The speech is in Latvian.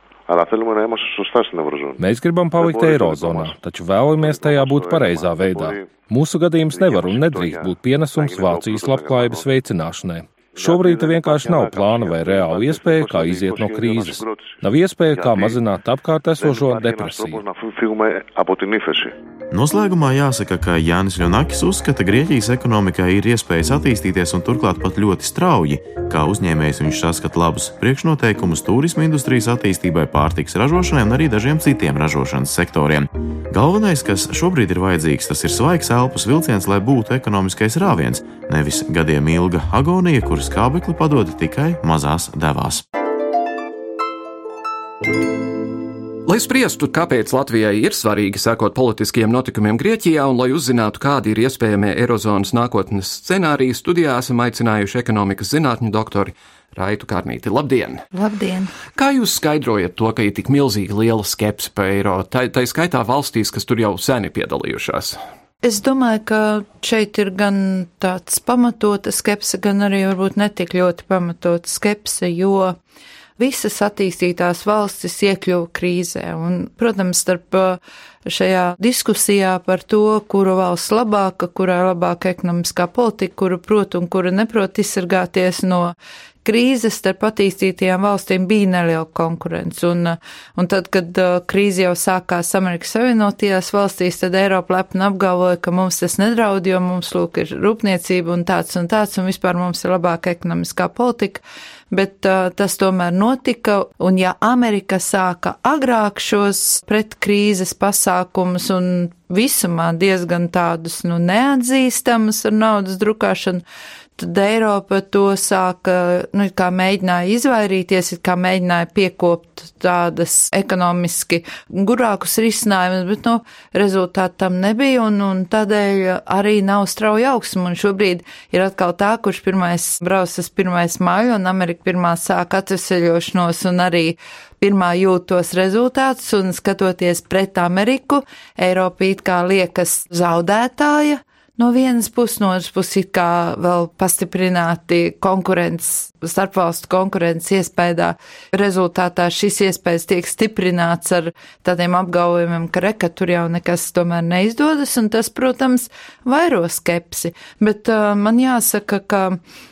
αλλά θέλουμε να είμαστε σωστά στην Ευρωζώνη. Mēs gribam palikt Eirozonā, taču vēlamies tajā būt pareizā veidā. Mūsu gadījums nevar un nedrīkst būt pienesums Vācijas labklājības veicināšanai. Šobrīd vienkārši nav plāna vai reāla iespēja, kā iziet no krīzes. Nav iespēja, kā mazināt apkārt esošo depresiju. Noslēgumā jāsaka, ka Jānis Ļonakis uzskata, ka Grieķijas ekonomikai ir iespējas attīstīties un turklāt pat ļoti strauji. Kā uzņēmējs viņš saskata labus priekšnoteikumus turisma industrijas attīstībai, pārtiks ražošanai un arī dažiem citiem ražošanas sektoriem. Galvenais, kas šobrīd ir vajadzīgs, tas ir svaigs elpas vilciens, lai būtu ekonomiskais rāviens, nevis gadiem ilga agonija, kuras skābekli padod tikai mazās devās. Lai spriestu, kāpēc Latvijai ir svarīgi sekot politiskiem notikumiem Grieķijā un lai uzzinātu, kādi ir iespējamie Eirozonas nākotnes scenāriji, studijā esam aicinājuši ekonomikas zinātņu doktori Raitu Kārnīti. Labdien! Labdien! Kā jūs skaidrojat to, ka ir tik milzīgi liela skepse par eiro, tā, tā skaitā valstīs, kas tur jau seni piedalījušās? Es domāju, ka šeit ir gan tāds pamatota skepse, gan arī varbūt netik ļoti pamatota skepse, jo visas attīstītās valstis iekļuva krīzē. Un, protams, starp šajā diskusijā par to, kura valsts labāka, kurā ir labāka ekonomiskā politika, kura prot un kura neprot izsargāties no krīzes starp attīstītajām valstīm bija neliela konkurence. Un, un tad, kad krīze jau sākās Amerikas Savienotajās valstīs, tad Eiropa lepni apgalvoja, ka mums tas nedraud, jo mums, lūk, ir rūpniecība un tāds un tāds, un vispār mums ir labāka ekonomiskā politika bet uh, tas tomēr notika, un ja Amerika sāka agrāk šos pretkrīzes pasākumus un visumā diezgan tādus, nu, neatzīstamus ar naudas drukāšanu, tad Eiropa to sāka, nu, kā mēģināja izvairīties, kā mēģināja piekopt tādas ekonomiski gurākus risinājumus, bet, nu, rezultāti tam nebija, un, un tādēļ arī nav strauja augsma, un šobrīd ir atkal tā, kurš pirmais braucas pirmais māju, un Amerika pirmā sāk atveseļošanos, un arī pirmā jūt tos rezultātus, un skatoties pret Ameriku, Eiropa it kā liekas zaudētāja, no vienas puses, no otras puses, it kā vēl pastiprināti konkurences, starpvalstu konkurences iespējā. Rezultātā šis iespējas tiek stiprināts ar tādiem apgalvojumiem, ka reka tur jau nekas tomēr neizdodas, un tas, protams, vairo skepsi. Bet uh, man jāsaka, ka